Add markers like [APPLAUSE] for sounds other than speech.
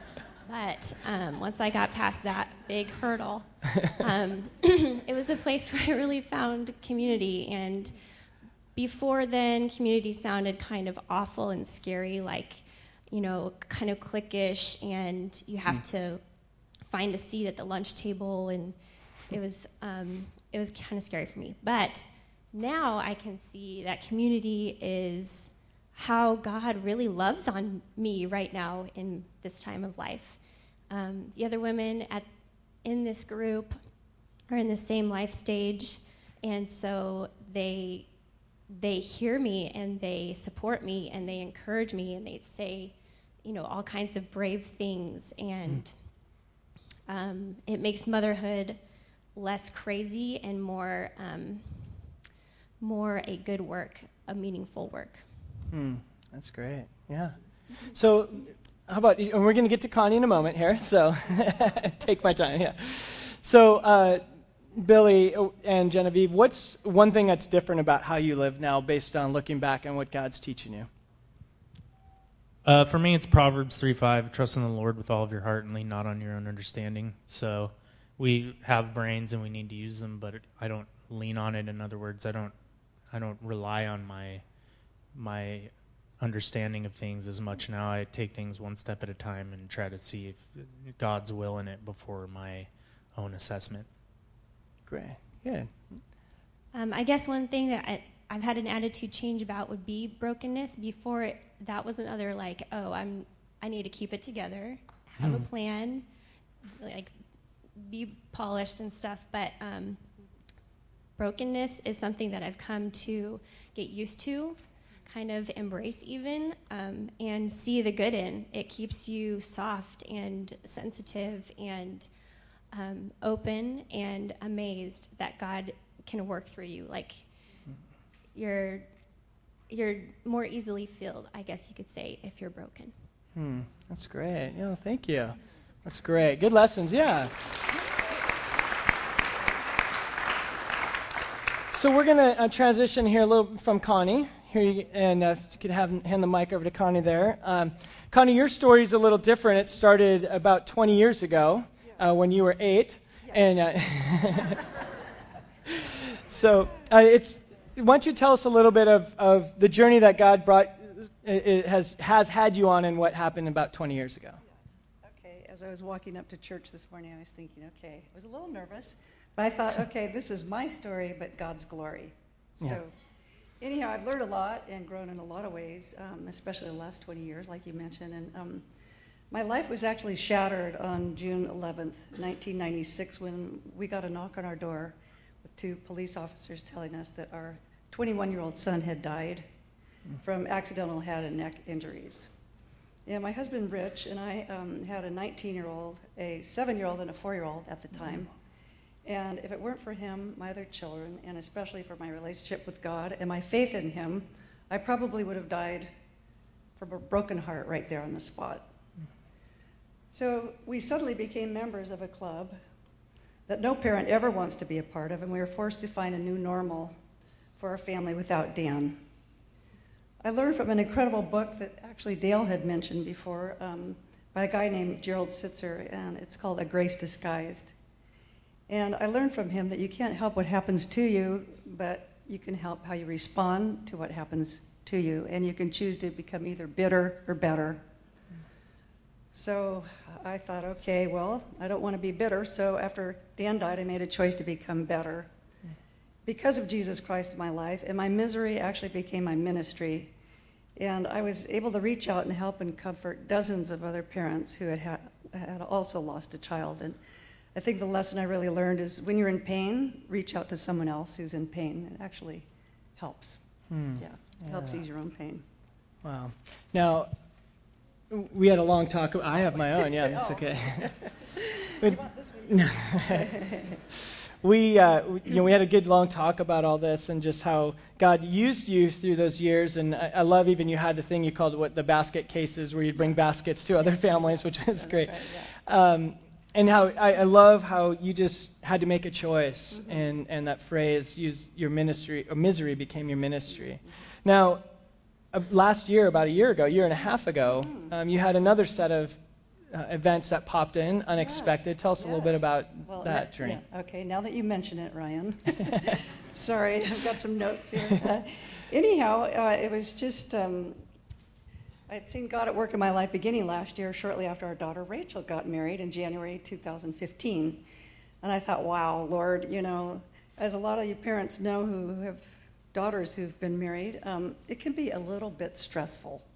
But um, once I got past that big hurdle, [LAUGHS] um, [CLEARS THROAT] it was a place where I really found community. And before then, community sounded kind of awful and scary, like, you know, kind of cliquish, and you have to find a seat at the lunch table, and it was um, it was kind of scary for me. But now I can see that community is how God really loves on me right now in this time of life. Um, the other women at in this group are in the same life stage, and so they they hear me and they support me and they encourage me and they say, you know, all kinds of brave things, and um, it makes motherhood less crazy and more um, more a good work, a meaningful work. Hmm, that's great. Yeah. So, how about? And we're going to get to Connie in a moment here. So, [LAUGHS] take my time. Yeah. So, uh, Billy and Genevieve, what's one thing that's different about how you live now, based on looking back and what God's teaching you? Uh, for me, it's Proverbs 3:5. Trust in the Lord with all of your heart and lean not on your own understanding. So, we have brains and we need to use them, but I don't lean on it. In other words, I don't I don't rely on my my understanding of things as much now. I take things one step at a time and try to see if God's will in it before my own assessment. Great. Good. Um, I guess one thing that I, I've had an attitude change about would be brokenness. Before it, that was another like, oh, I'm I need to keep it together, have a plan, like be polished and stuff. But um, brokenness is something that I've come to get used to, kind of embrace even, um, and see the good in. It keeps you soft and sensitive and um, open and amazed that God can work through you. Like you're you're more easily filled, I guess you could say, if you're broken. Hmm, that's great. Yeah, thank you. That's great. Good lessons. Yeah. So we're going to uh, transition here a little from Connie. Here you, and uh, if you could have hand the mic over to Connie there. Um, Connie, your story is a little different. It started about 20 years ago uh, when you were eight, and uh, [LAUGHS] so uh, it's. Why don't you tell us a little bit of, of the journey that God brought it has has had you on and what happened about 20 years ago? Okay, as I was walking up to church this morning, I was thinking, okay, I was a little nervous but I thought, okay, this is my story, but God's glory. So, yeah. anyhow, I've learned a lot and grown in a lot of ways, um, especially the last 20 years, like you mentioned. And um, my life was actually shattered on June 11th, 1996, when we got a knock on our door with two police officers telling us that our 21 year old son had died from accidental head and neck injuries. Yeah, my husband Rich and I um, had a 19 year old, a 7 year old, and a 4 year old at the time. And if it weren't for him, my other children, and especially for my relationship with God and my faith in Him, I probably would have died from a broken heart right there on the spot. So we suddenly became members of a club that no parent ever wants to be a part of, and we were forced to find a new normal for our family without Dan. I learned from an incredible book that actually Dale had mentioned before um, by a guy named Gerald Sittser, and it's called A Grace Disguised. And I learned from him that you can't help what happens to you, but you can help how you respond to what happens to you. And you can choose to become either bitter or better. So I thought, okay, well, I don't want to be bitter. So after Dan died, I made a choice to become better. Because of Jesus Christ in my life, and my misery actually became my ministry. And I was able to reach out and help and comfort dozens of other parents who had, had, had also lost a child. And I think the lesson I really learned is when you're in pain, reach out to someone else who's in pain. It actually helps. Hmm. Yeah, yeah, helps ease your own pain. Wow. Now, we had a long talk. I have my own. Yeah, that's [LAUGHS] okay. [LAUGHS] [LAUGHS] we, uh, you know, we had a good long talk about all this and just how God used you through those years. And I, I love even you had the thing you called what the basket cases, where you'd bring baskets to other families, which was great. Right, yeah. um, and how I, I, love how you just had to make a choice, mm-hmm. and, and that phrase, use your ministry, or misery became your ministry. Mm-hmm. Now, last year, about a year ago, a year and a half ago, mm-hmm. um, you had another set of uh, events that popped in unexpected. Yes. Tell us yes. a little bit about well, that journey. Yeah. Okay, now that you mention it, Ryan. [LAUGHS] Sorry, I've got some notes here. Uh, anyhow, uh, it was just um, I had seen God at work in my life beginning last year, shortly after our daughter Rachel got married in January 2015. And I thought, wow, Lord, you know, as a lot of you parents know who have daughters who've been married, um, it can be a little bit stressful.